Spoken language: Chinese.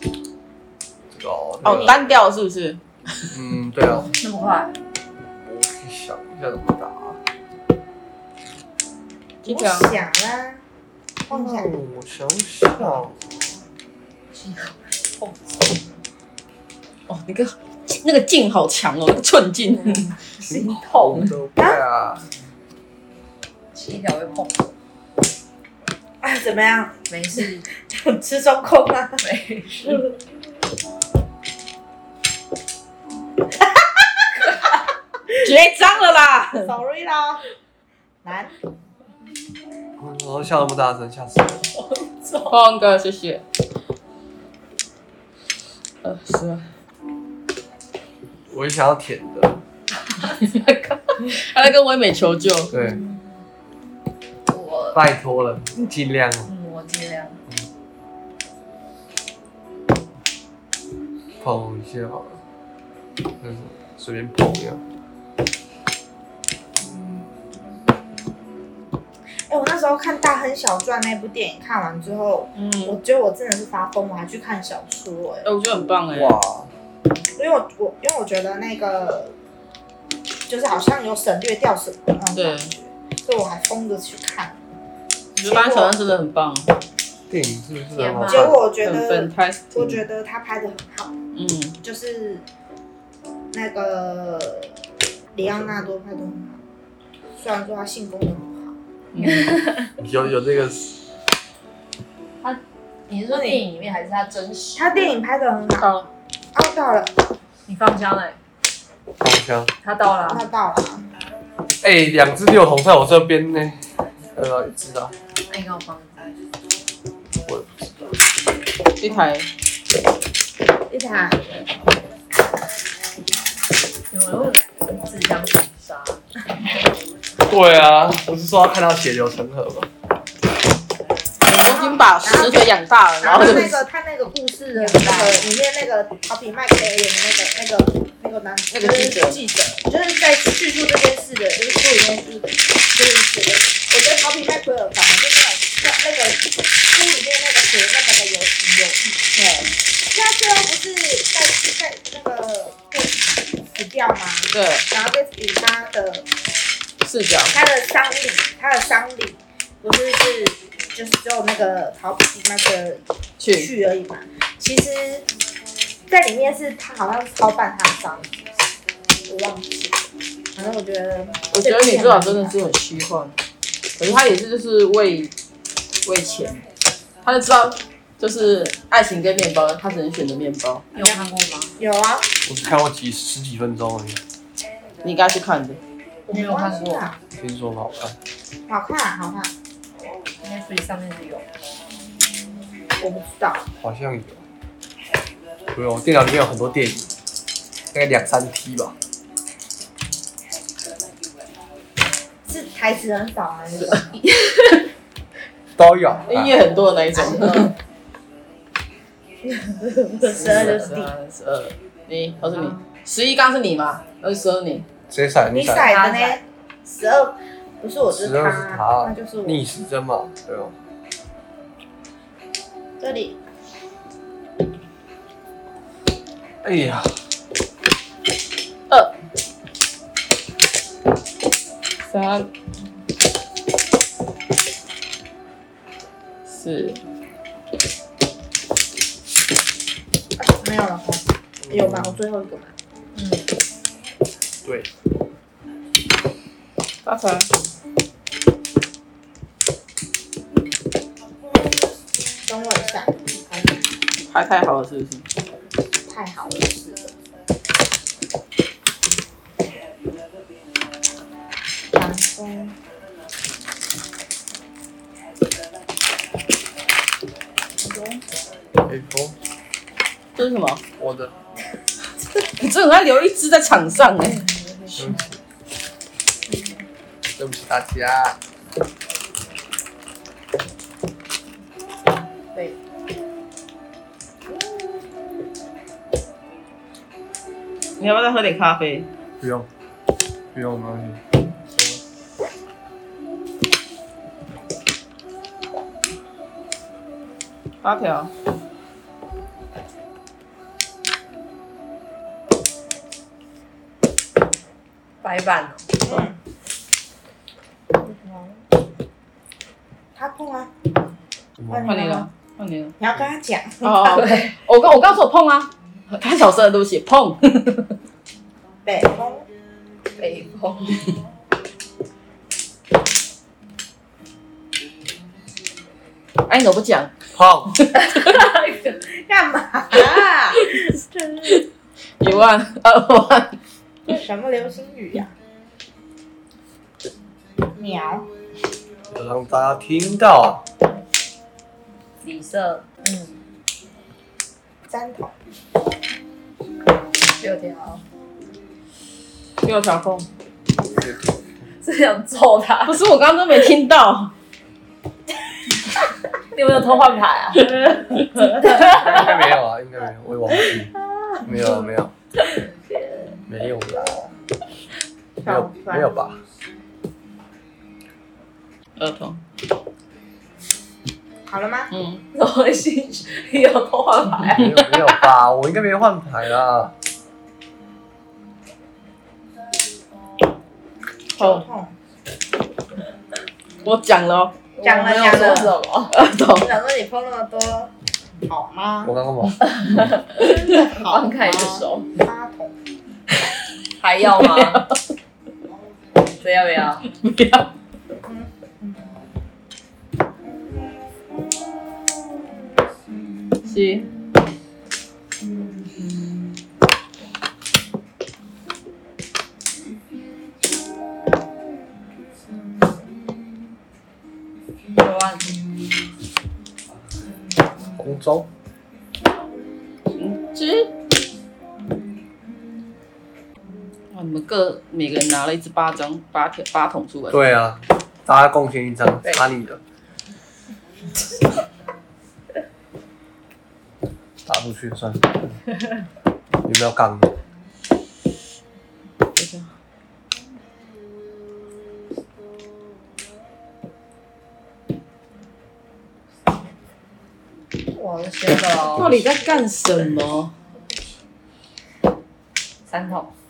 个哦，这哦，个单调是不是？嗯，对啊，那么快？我去想一下怎么打。你我讲啊。想啦，我想嗯，我想想，哦，那个那个劲好强哦，那个寸 劲。心痛的对啊，七条会碰，啊怎么样？没事，吃中空啊？没事。绝章了啦！ ，sorry 啦，难。我笑那么大声，吓死我！ 放个，谢谢。呃， 是，我也想要舔的，他在跟唯美求救。对，我拜托了，尽量。嗯，我尽量。碰一下好了，嗯，随便碰一下。哎、我那时候看《大亨小传》那部电影，看完之后，嗯，我觉得我真的是发疯，我还去看小说、哎哎，，我觉得很棒哎。哇，因为我我因为我觉得那个就是好像有省略掉什么那种对感觉，所以我还疯着去看。我觉得《班小段》真的很棒，电影是不是很好结看？果我觉很得， fantastic。我觉得他拍的很好，嗯，就是那个里奥纳多拍的很好，虽然说他性功能很好， 嗯，有有这个，你是说电影里面还是他真实？他电影拍的很好。好了，哦，到了，你放枪嘞？好香。他到了啊。那到了，哎、两只六筒在我这边呢，呃，知道，那你给我放我也不知道。一台一台有人问两个人自相残杀，对啊，不是说要看到血流成河吗？刚把石腿养大了，然然后后就啊那个他那个故事的那个里面那个好比麦克雷演的那个那个那个男那个记者就是记者，就是在叙述这件事的，就是说一件事这件事的。我觉得好比麦奎尔反而就是很那个书里面那个写的那么的有情有义，他对最后不是在在那个被死掉吗？对然后被以他的视角，他的丧礼，他的丧礼不是是就是只有那个陶比麦克尔去去而已嘛。其实，在里面是他好像是操办他的丧礼，我忘记了。反正我觉得，我觉得女主角真的是很虚幻，可是她也是就是为为钱，她就知道就是爱情跟面包，她只能选择面包。你有看过吗？有啊，我只看过几十几分钟而已，你应该去看的，我没有看过好听说很好看。看，好看，好看， ，Netflix 上面是有。我不知道。好像有，不用，电脑里面有很多电影，大概两三 T 吧。是台词很少还是？都有，音乐很多的那一种。 十二就是嗯地， 十二，你，我是你，十一刚是你嘛，二十二你，谁闪你闪？甩的呢？十二不是我，是十二是他，那他就是我逆时针嘛，对哦。这里。哎呀，二，三，四，啊没有了，有吗？我最后一个嘛。嗯，对，八团，等我一下，排太好了是不是？太好了，是的。然后哎哦，这是什么？我的，你这很爱留一只在场上哎、对不起，对不起大家。对，你要不要再喝点咖啡？不用，不用，没关系。八条，白板哦，他碰啊，哎嗯换你了，换你了。你要跟他讲，哦，我刚我刚说碰啊，太小声了，对不起，碰。 北风北风， 哎，你怎么不讲？胖，干嘛、啊？真是一万、 二万，什么流星雨呀、鸟，要让大家听到。紫色，嗯，三筒，六条，六条空。是想揍他不。是，我刚刚都没听 到。你有没有偷换牌啊？应该没有啊，应该没有，我也忘记。没有，没有，没有啦。没有，没有吧？儿童，好了吗？嗯，什么兴趣？你有偷换牌啊？没有，没有吧？我应该没换牌 啦。头哦痛。痛，我讲了哦，讲了我没有讲了说什么？儿童，我想说你碰那么多，好吗？我刚刚嘛，放开你的手，八筒，还要吗？这要不要？不要，嗯七，九万，红中，嗯，七。哇，你们各每个人拿了一支八张八条八筒出来，对啊，大家贡献一张，差你的。出去算了。有没有杠的？等一下哇，这写的到哦，底在干什么？三桶、